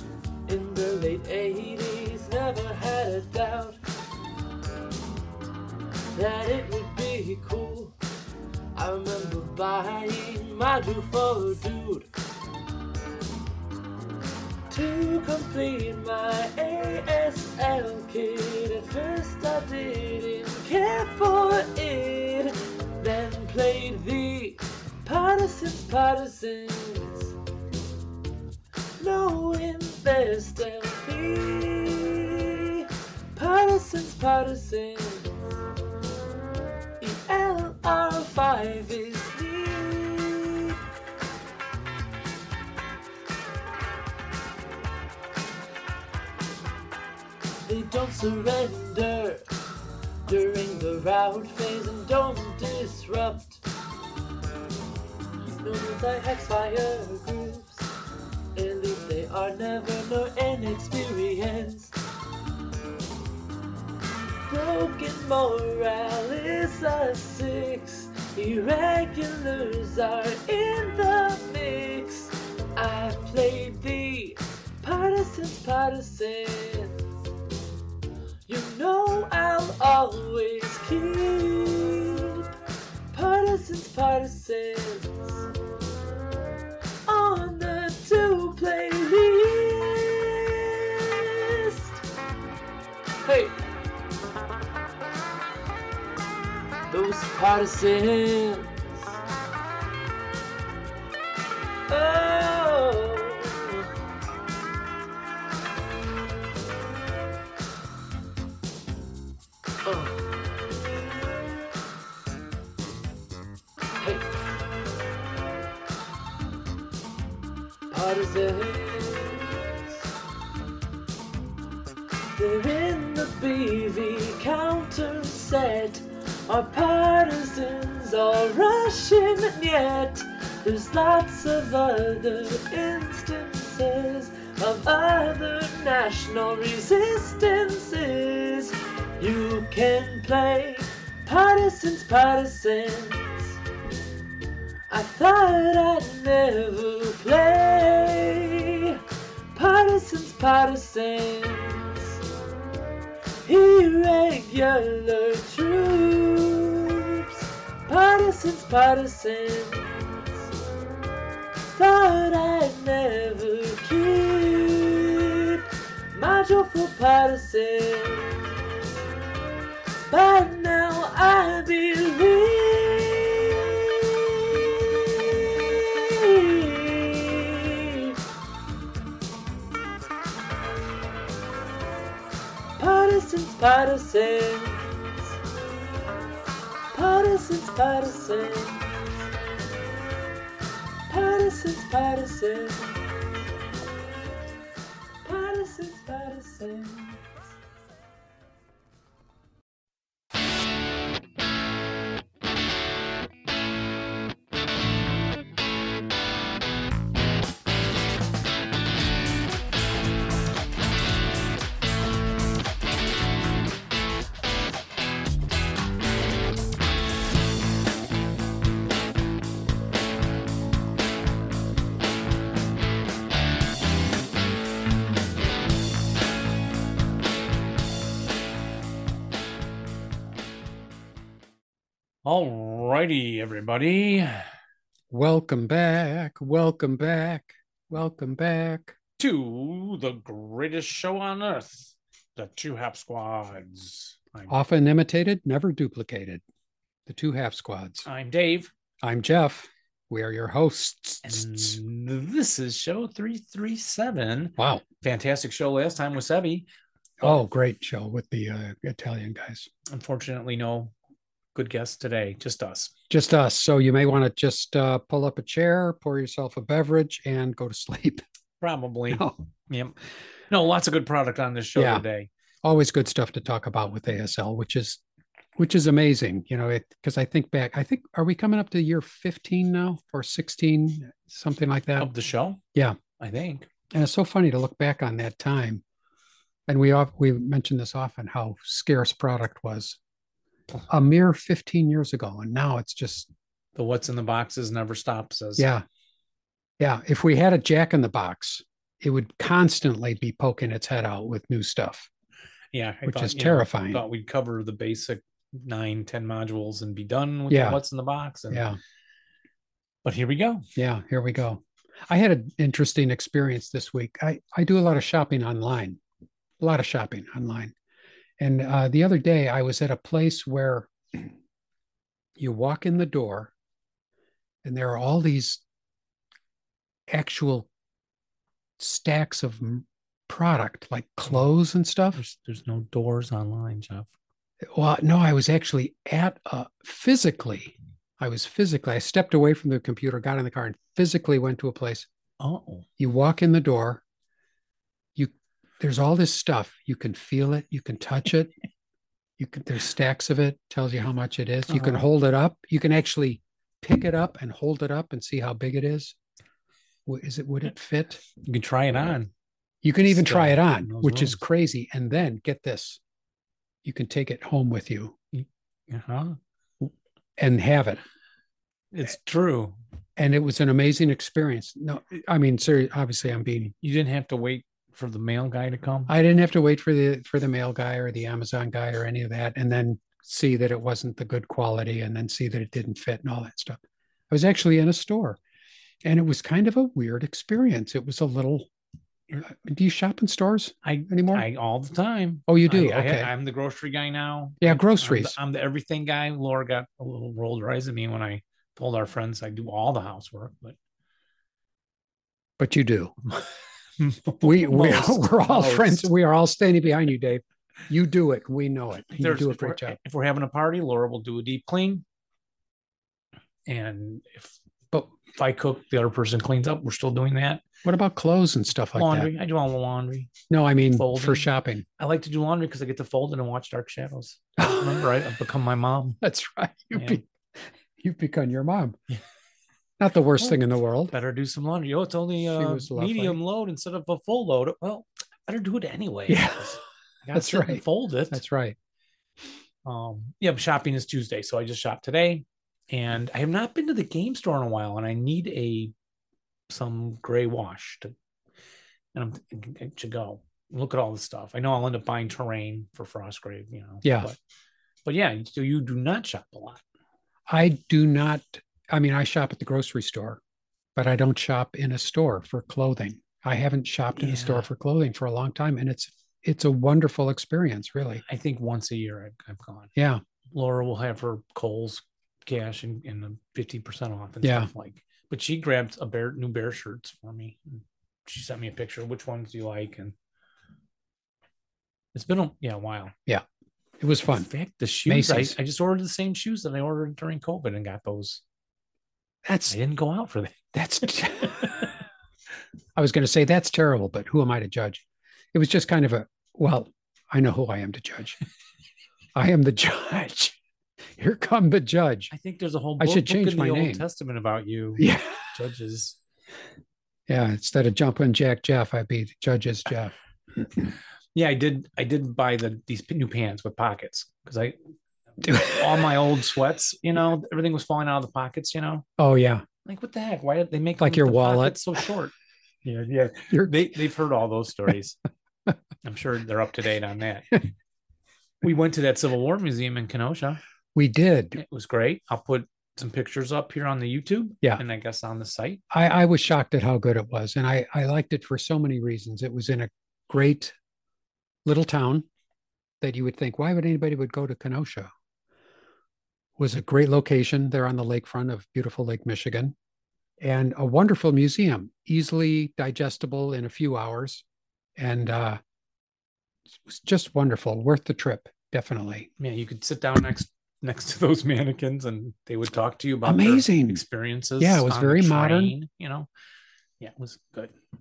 in the late 80s. Never had a doubt that it would be cool. I remember buying my Drew for a dude to complete my ASL kit. At first, I didn't care for it, then played the partisans, partisans, knowing they're still me. Partisans, partisans, E ELR5 is me. They don't surrender during the rout phase and don't disrupt. No anti-X-Fire groups. Elite they are never nor inexperienced. Broken morale is a six. Irregulars are in the mix. I played the partisans, partisans. You know I'll always keep partisans, partisans on the two playlist. Hey, those partisans. Oh. Oh. Hey. Partisans. They're in the BV counter set. Our partisans are Russian yet. There's lots of other instances of other national resistances. You can play partisans, partisans. I thought I'd never play partisans, partisans. Irregular troops, partisans, partisans. Thought I'd never keep my joyful partisans. But now I believe Partisans, partisans Partisans, partisans Partisans, partisans Partisans, partisans Alrighty, everybody. Welcome back. Welcome back. Welcome back. To the greatest show on earth, the Two Hap Squads. I'm, Often imitated, never duplicated. The two half squads. I'm Dave, I'm Jeff. We are your hosts. and this is show 337. Wow. Fantastic show last time with Sebi. Oh, great show with the uh, Italian guys. Unfortunately, no good guest today, just us. Just us. So you may want to just uh, pull up a chair, pour yourself a beverage, and go to sleep. Probably. No. Yep. No, lots of good product on this show Yeah. today. Always good stuff to talk about with ASL, which is which is amazing. You know, because I think back, I think are we coming up to year 15 now or 16, something like that? Of the show? Yeah. I think. and it's so funny to look back on that time and we off, we mentioned this often how scarce product was a mere 15 years ago and now it's just The what's in the boxes never stops us. yeah Yeah, if we had a jack in the box, it would constantly be poking its head out with new stuff, Yeah, I which thought, is you know, terrifying. thought we'd cover the basic nine, ten modules and be done with Yeah. what's in the box. And, yeah, But here we go. yeah, here we go. I had an interesting experience this week. I, I do a lot of shopping online, a lot of shopping online. And uh, the other day, I was at a place where you walk in the door and there are all these actual stacks of m- product like clothes and stuff. There's, there's no doors online, Jeff. Well, no, I was actually at a physically. I was physically. I stepped away from the computer, got in the car, and physically went to a place. Oh, You walk in the door. You there's all this stuff. You can feel it. You can touch it. You can, there's stacks of it. Tells you how much it is. You can Uh-huh. hold it up. You can actually pick it up and hold it up and see how big it is. Wh- Is it would it fit? you can try it on. You can even try it Stuff on, in those which is rooms. crazy. And then get this. You can take it home with you Uh-huh. and have it. It's true. and it was an amazing experience. No, I mean, sir, obviously I'm being, You didn't have to wait for the mail guy to come. I didn't have to wait for the, for the mail guy or the Amazon guy or any of that. And then see that it wasn't the good quality and then see that it didn't fit and all that stuff. I was actually in a store and it was kind of a weird experience. It was a little, do you shop in stores I, anymore? I all the time. oh, you do. I, okay. I, am the grocery guy now. yeah. I'm the, Groceries. I'm the everything guy. Laura got a little rolled her eyes at me when I told our friends I do all the housework, but but you do. We, we Most, we're all most. friends. We are all standing behind you, Dave. You do it. We know it. If You there's- do a if we're- great job. If we're having a party, Laura will do a deep clean. And if But if I cook, the other person cleans up. We're still doing that. what about clothes and stuff like that? laundry. I do all the laundry. No, I mean for Folding. shopping. I like to do laundry because I get to fold it and watch Dark Shadows. Remember, I, I've become my mom. That's right. You've, Yeah. be, you've become your mom. Yeah. Not the worst Oh. thing in the world. Better do some laundry. Oh, it's only She uh, was lovely. medium load instead of a full load. Well, better do it anyway. I Yeah. gotta That's sit and right. Fold it. That's right. um yeah but shopping is tuesday so i just shopped today and i have not been to the game store in a while and i need a some gray wash to and i'm thinking I should go look at all the stuff i know i'll end up buying terrain for frostgrave you know Yeah. but, but yeah so you do not shop a lot I do not, I mean, I shop at the grocery store, but I don't shop in a store for clothing. I haven't shopped in a Yeah. store for clothing for a long time. And it's, it's a wonderful experience, really. i think once a year i've, I've gone Yeah. laura will have her cole's cash and, and the 50% off and Yeah. stuff like but she grabbed a bear new bear shirts for me she sent me a picture which ones do you like and it's been a yeah a while It was in fun. fact the shoes I, Macy's. I just ordered the same shoes that i ordered during covid and got those i That's, didn't go out for that's, that I was going to say that's terrible, but who am I to judge? It was just kind of a, well, I know who I am to judge. I am the judge. Here come the judge. i think there's a whole I book, should book change in my the name. old testament about you Yeah. judges Yeah, instead of jumping Jack Jeff, I'd be Judges Jeff. yeah i did i did buy the these new pants with pockets because i all oh, my old sweats, you know, everything was falling out of the pockets, you know. Oh, yeah, Like what the heck? Why did they make Like them- your the wallet? pockets so short? yeah, yeah. Your- They they've heard all those stories. I'm sure they're up to date on that. We went to that Civil War museum in Kenosha. we did. It was great. I'll put some pictures up here on the YouTube. Yeah. And I guess on the site. I, I was shocked at how good it was, and I I liked it for so many reasons. It was in a great little town that you would think why would anybody would go to Kenosha. Was a great location there on the lakefront of beautiful Lake Michigan, and a wonderful museum, easily digestible in a few hours, and uh, it was just wonderful, worth the trip, definitely. Yeah, you could sit down next next to those mannequins and they would talk to you about their Amazing. experiences. Yeah, it was on the very modern. train, You know. Yeah, it was good.